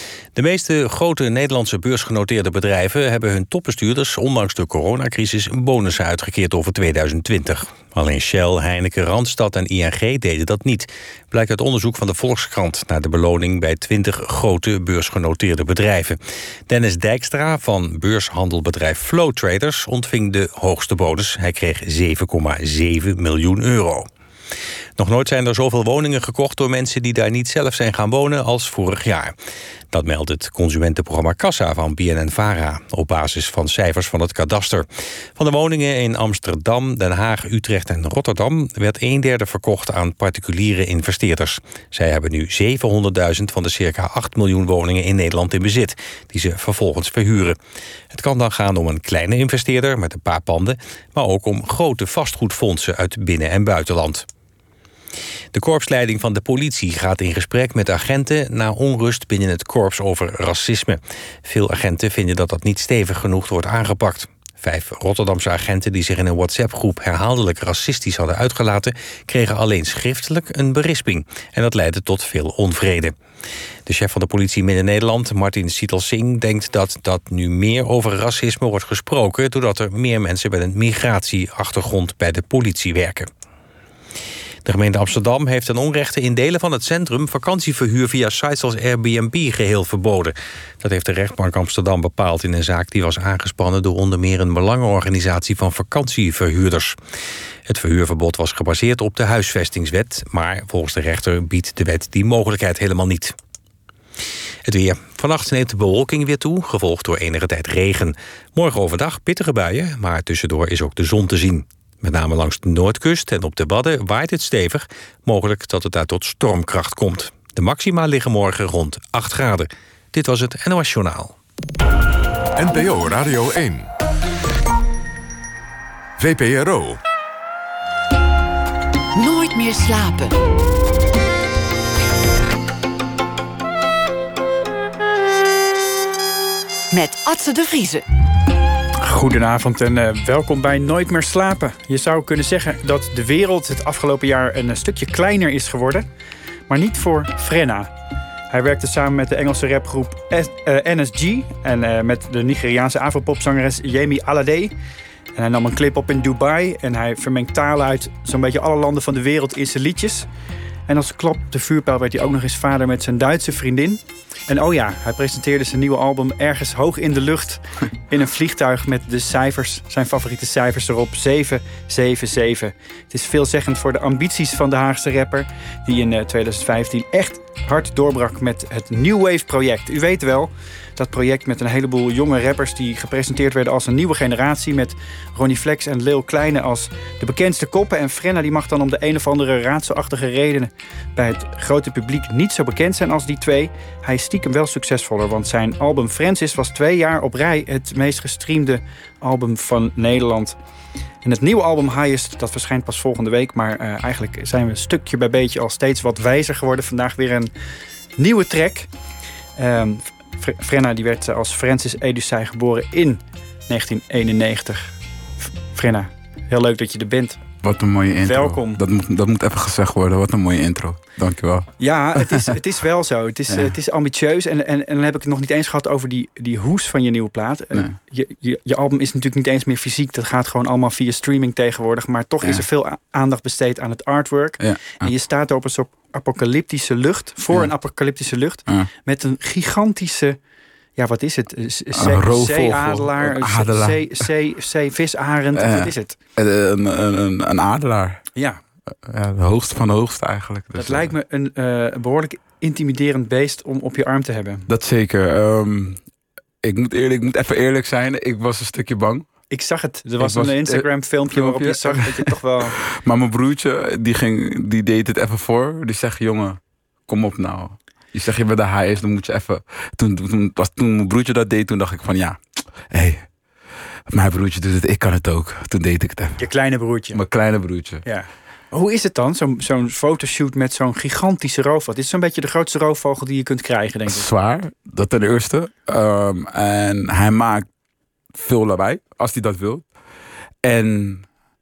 De meeste grote Nederlandse beursgenoteerde bedrijven... hebben hun topbestuurders ondanks de coronacrisis... bonussen uitgekeerd over 2020. Alleen Shell, Heineken, Randstad en ING deden dat niet. Blijkt uit onderzoek van de Volkskrant... naar de beloning bij 20 grote beursgenoteerde bedrijven. Dennis Dijkstra van beurshandelbedrijf Flow Traders... ontving de hoogste bonus. Hij kreeg 7,7 miljoen euro. Nog nooit zijn er zoveel woningen gekocht door mensen die daar niet zelf zijn gaan wonen als vorig jaar. Dat meldt het consumentenprogramma Kassa van BNN-Vara... op basis van cijfers van het kadaster. Van de woningen in Amsterdam, Den Haag, Utrecht en Rotterdam... werd een derde verkocht aan particuliere investeerders. Zij hebben nu 700.000 van de circa 8 miljoen woningen in Nederland in bezit... die ze vervolgens verhuren. Het kan dan gaan om een kleine investeerder met een paar panden... maar ook om grote vastgoedfondsen uit binnen- en buitenland. De korpsleiding van de politie gaat in gesprek met agenten... na onrust binnen het korps over racisme. Veel agenten vinden dat dat niet stevig genoeg wordt aangepakt. Vijf Rotterdamse agenten die zich in een WhatsApp-groep herhaaldelijk racistisch hadden uitgelaten, kregen alleen schriftelijk een berisping. En dat leidde tot veel onvrede. De chef van de politie Midden-Nederland, Martin Sietelsing, denkt dat dat nu meer over racisme wordt gesproken, doordat er meer mensen met een migratieachtergrond bij de politie werken. De gemeente Amsterdam heeft ten onrechte in delen van het centrum vakantieverhuur via sites als Airbnb geheel verboden. Dat heeft de rechtbank Amsterdam bepaald in een zaak die was aangespannen door onder meer een belangenorganisatie van vakantieverhuurders. Het verhuurverbod was gebaseerd op de huisvestingswet, maar volgens de rechter biedt de wet die mogelijkheid helemaal niet. Het weer. Vannacht neemt de bewolking weer toe, gevolgd door enige tijd regen. Morgen overdag pittige buien, maar tussendoor is ook de zon te zien. Met name langs de noordkust en op de Wadden waait het stevig. Mogelijk dat het daar tot stormkracht komt. De maxima liggen morgen rond 8 graden. Dit was het NOS Journaal. NPO Radio 1. VPRO. Nooit meer slapen. Met Atze de Vriezen. Goedenavond en uh, welkom bij Nooit meer slapen. Je zou kunnen zeggen dat de wereld het afgelopen jaar een stukje kleiner is geworden. Maar niet voor Frenna. Hij werkte samen met de Engelse rapgroep uh, NSG en met de Nigeriaanse afropopzangeres Yemi Alade. En hij nam een clip op in Dubai en hij vermengt talen uit zo'n beetje alle landen van de wereld in zijn liedjes. En als klap de vuurpijl werd hij ook nog eens vader met zijn Duitse vriendin. En oh ja, hij presenteerde zijn nieuwe album ergens hoog in de lucht. In een vliegtuig met de cijfers, zijn favoriete cijfers erop. 777. Het is veelzeggend voor de ambities van de Haagse rapper. Die in 2015 eh, echt hard doorbrak met het New Wave project. U weet wel, dat project met een heleboel jonge rappers... die gepresenteerd werden als een nieuwe generatie... met Ronnie Flex en Lil Kleine als de bekendste koppen. En Frenna die mag dan om de een of andere raadselachtige redenen... bij het grote publiek niet zo bekend zijn als die twee. Hij is stiekem wel succesvoller, want zijn album Francis... was twee jaar op rij het meest gestreamde album van Nederland... En het nieuwe album Highest, dat verschijnt pas volgende week. Maar uh, eigenlijk zijn we stukje bij beetje al steeds wat wijzer geworden. Vandaag weer een nieuwe track. Um, Frenna die werd als Francis Edusei geboren in 1991. Frenna, heel leuk dat je er bent. Wat een mooie intro. Welkom. Dat moet, dat moet even gezegd worden. Wat een mooie intro. Dankjewel. Ja, het is, het is wel zo. Het is, het is ambitieus. En, en, en dan heb ik het nog niet eens gehad over die, die hoes van je nieuwe plaat. Nee. Je, je, je, album is natuurlijk niet eens meer fysiek. Dat gaat gewoon allemaal via streaming tegenwoordig. Maar toch ja. is er veel aandacht besteed aan het artwork. Ja. En je staat er op een soort apocalyptische lucht. Voor een apocalyptische lucht. Met een gigantische ja, wat is het? Zeeadelaar, visarend, uh, wat is het? Een, een, een adelaar. Ja. ja. De hoogste van de hoogste eigenlijk. Dus, dat lijkt me een uh, behoorlijk intimiderend beest om op je arm te hebben. Dat zeker. Um, ik, moet eerlijk, ik moet even eerlijk zijn, ik was een stukje bang. Ik zag het. Er was, was een Instagram filmpje waarop je zag dat je toch wel... maar mijn broertje, die, ging, die deed het even voor. Die zegt, jongen, kom op nou je zegt je bent de HS, dan moet je even. Toen, toen, was, toen mijn broertje dat deed, toen dacht ik van ja, hé, hey, mijn broertje doet het, ik kan het ook. Toen deed ik het even. Je kleine broertje. Mijn kleine broertje. Ja. Hoe is het dan, zo'n zo'n fotoshoot met zo'n gigantische roofvogel? Dit is zo'n beetje de grootste roofvogel die je kunt krijgen, denk ik. Zwaar, dat ten eerste. Um, en hij maakt veel lawaai, als hij dat wil. En